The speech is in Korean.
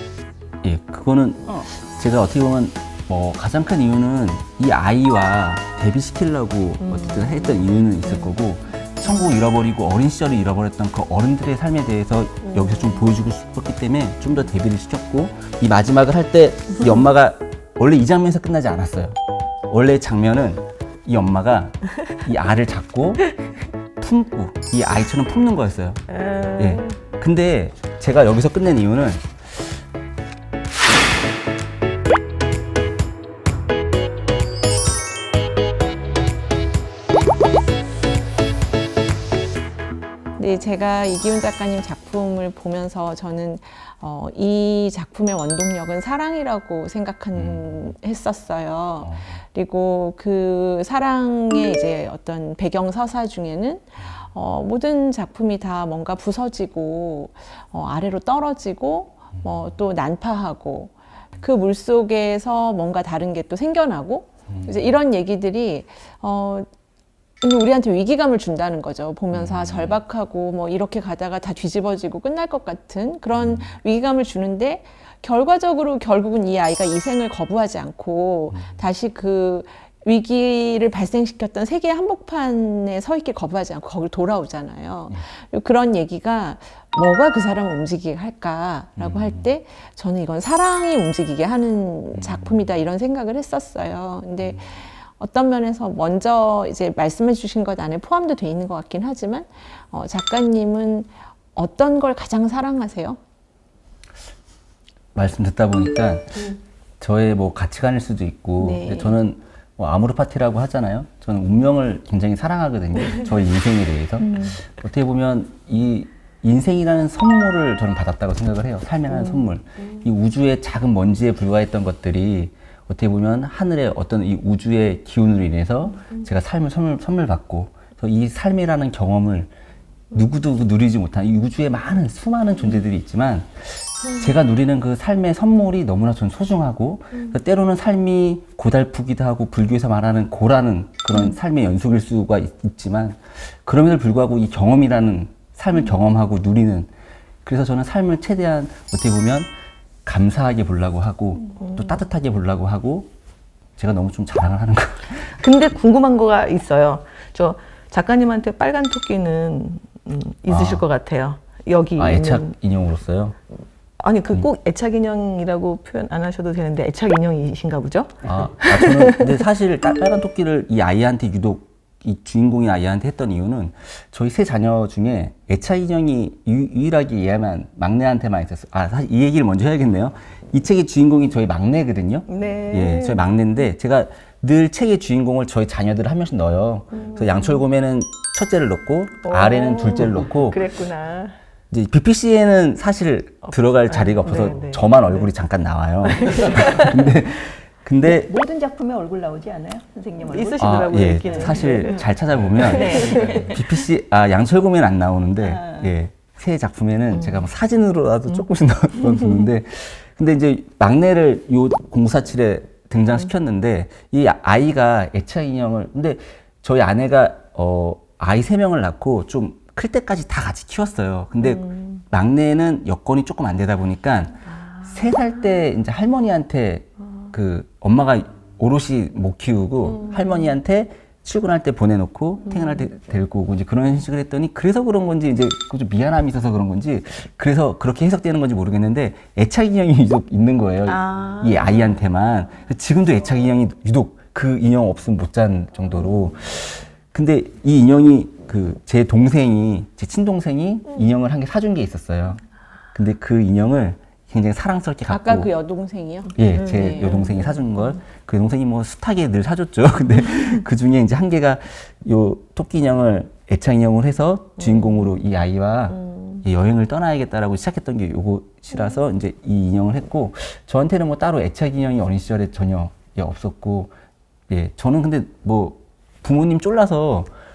그거는 어. 제가 어떻게 보면 뭐 가장 큰 이유는 이 아이와 대비시키려고 어쨌든 했던 이유는 있을 거고 천국 잃어버리고 어린 시절을 잃어버렸던 그 어른들의 삶에 대해서 여기서 좀 보여주고 싶었기 때문에 좀더 대비를 시켰고 이 마지막을 할 때 이 엄마가 원래 이 장면에서 끝나지 않았어요. 원래 장면은 이 엄마가 이 알을 잡고 품고 이 아이처럼 품는 거였어요. 예. 근데 제가 여기서 끝낸 이유는 네, 제가 이기훈 작가님 작품을 보면서 저는 어, 이 작품의 원동력은 사랑이라고 생각했었어요. 그리고 그 사랑의 이제 어떤 배경 서사 중에는 어, 모든 작품이 다 뭔가 부서지고 어, 아래로 떨어지고 뭐또 난파하고 그 물 속에서 뭔가 다른 게 또 생겨나고 이제 이런 얘기들이 어, 근데 우리한테 위기감을 준다는 거죠. 보면서 아, 절박하고 뭐 이렇게 가다가 다 뒤집어지고 끝날 것 같은 그런 위기감을 주는데 결과적으로 결국은 이 아이가 이 생을 거부하지 않고 다시 그 위기를 발생시켰던 세계 한복판에 서 있길 거부하지 않고 거길 돌아오잖아요. 그리고 그런 얘기가 뭐가 그 사람을 움직이게 할까라고 할때 저는 이건 사랑이 움직이게 하는 작품이다 이런 생각을 했었어요. 근데 어떤 면에서 먼저 이제 말씀해 주신 것 안에 포함도 돼 있는 것 같긴 하지만 어, 작가님은 어떤 걸 가장 사랑하세요? 말씀 듣다 보니까 저의 뭐 가치관일 수도 있고 네. 저는 뭐 아모르 파티라고 하잖아요. 저는 운명을 굉장히 사랑하거든요. 저의 인생에 대해서 어떻게 보면 이 인생이라는 선물을 저는 받았다고 생각을 해요. 삶이라는 선물. 이 우주의 작은 먼지에 불과했던 것들이 어떻게 보면 하늘의 어떤 이 우주의 기운으로 인해서 제가 삶을 선물, 선물 받고 이 삶이라는 경험을 누구도 누리지 못한 이 우주에 많은 수많은 존재들이 있지만 제가 누리는 그 삶의 선물이 너무나 전 소중하고 그래서 때로는 삶이 고달프기도 하고 불교에서 말하는 고라는 그런 삶의 연속일 수가 있, 지만 그럼에도 불구하고 이 경험이라는 삶을 경험하고 누리는 그래서 저는 삶을 최대한 어떻게 보면 감사하게 보려고 하고 또 따뜻하게 보려고 하고 제가 너무 좀 자랑을 하는 거 근데 궁금한 거가 있어요. 저 작가님한테 빨간 토끼는 음, 있으실 아. 것 같아요. 여기 아, 애착 있는 인형으로서요. 아니 그 꼭 애착 인형이라고 표현 안 하셔도 되는데 애착 인형이신가 보죠? 아, 아, 저는 근데 사실 따- 빨간 토끼를 이 아이한테 유독 이 주인공인 아이한테 했던 이유는 저희 세 자녀 중에 애착 인형이 유, 유일하게 얘만 막내한테만 있었어요. 아 사실 이 얘기를 먼저 해야겠네요. 이 책의 주인공이 저희 막내거든요. 네. 예, 저희 막내인데 제가 늘 책의 주인공을 저희 자녀들 한 명씩 넣어요. 그래서 양철곰에는 첫째를 넣고 아래는 둘째를 넣고 그랬구나. 이제 BPC에는 사실 들어갈 자리가 없어서 네, 네. 저만 얼굴이 잠깐 나와요. 근데 근데 모 든 작품에 얼굴 나오지 않아요, 선생님 얼굴? 있으시더라고요. 아, 예. 있기는. 사실 네. 잘 찾아보면 BPC 아 양철곰에는 안 나오는데 아. 예. 새 작품에는 음. 제가 뭐 사진으로라도 조금씩 넣어두는데 근데 이제 막내를 요 047에 등장시켰는데 이 아이가 애착 인형을 근데 저희 아내가 어 아이 세 명을 낳고 좀 클 때까지 다 같이 키웠어요. 근데 음. 막내는 여건이 조금 안 되다 보니까 아. 세살 때 이제 할머니한테 그 엄마가 오롯이 못 키우고 음. 할머니한테 출근할 때 보내놓고 퇴근할 때 데리고 오고 이제 그런 식을 했더니 그래서 그런 건지 이제 그좀 미안함이 있어서 그런 건지 그래서 그렇게 해석되는 건지 모르겠는데 애착 인형이 유독 있는 거예요. 아. 이 아이한테만. 지금도 애착 인형이 유독 그 인형 없으면 못 잔 정도로. 근데 이 인형이 그 제 동생이 제 친동생이 인형을 한 개 사준 게 있었어요. 근데 그 인형을 굉장히 사랑스럽게 갖고 아까 그 여동생이요? 예, 제 네. 여동생이 사준 걸, 그 여동생이 뭐 숱하게 늘 사줬죠. 근데 그 중에 이제 한 개가 요 토끼 인형을 애착 인형을 해서 주인공으로 이 아이와 이 여행을 떠나야겠다라고 시작했던 게 요것이라서 이제 이 인형을 했고 저한테는 뭐 따로 애착 인형이 어린 시절에 전혀 예, 없었고 예 저는 근데 뭐 부모님 쫄라서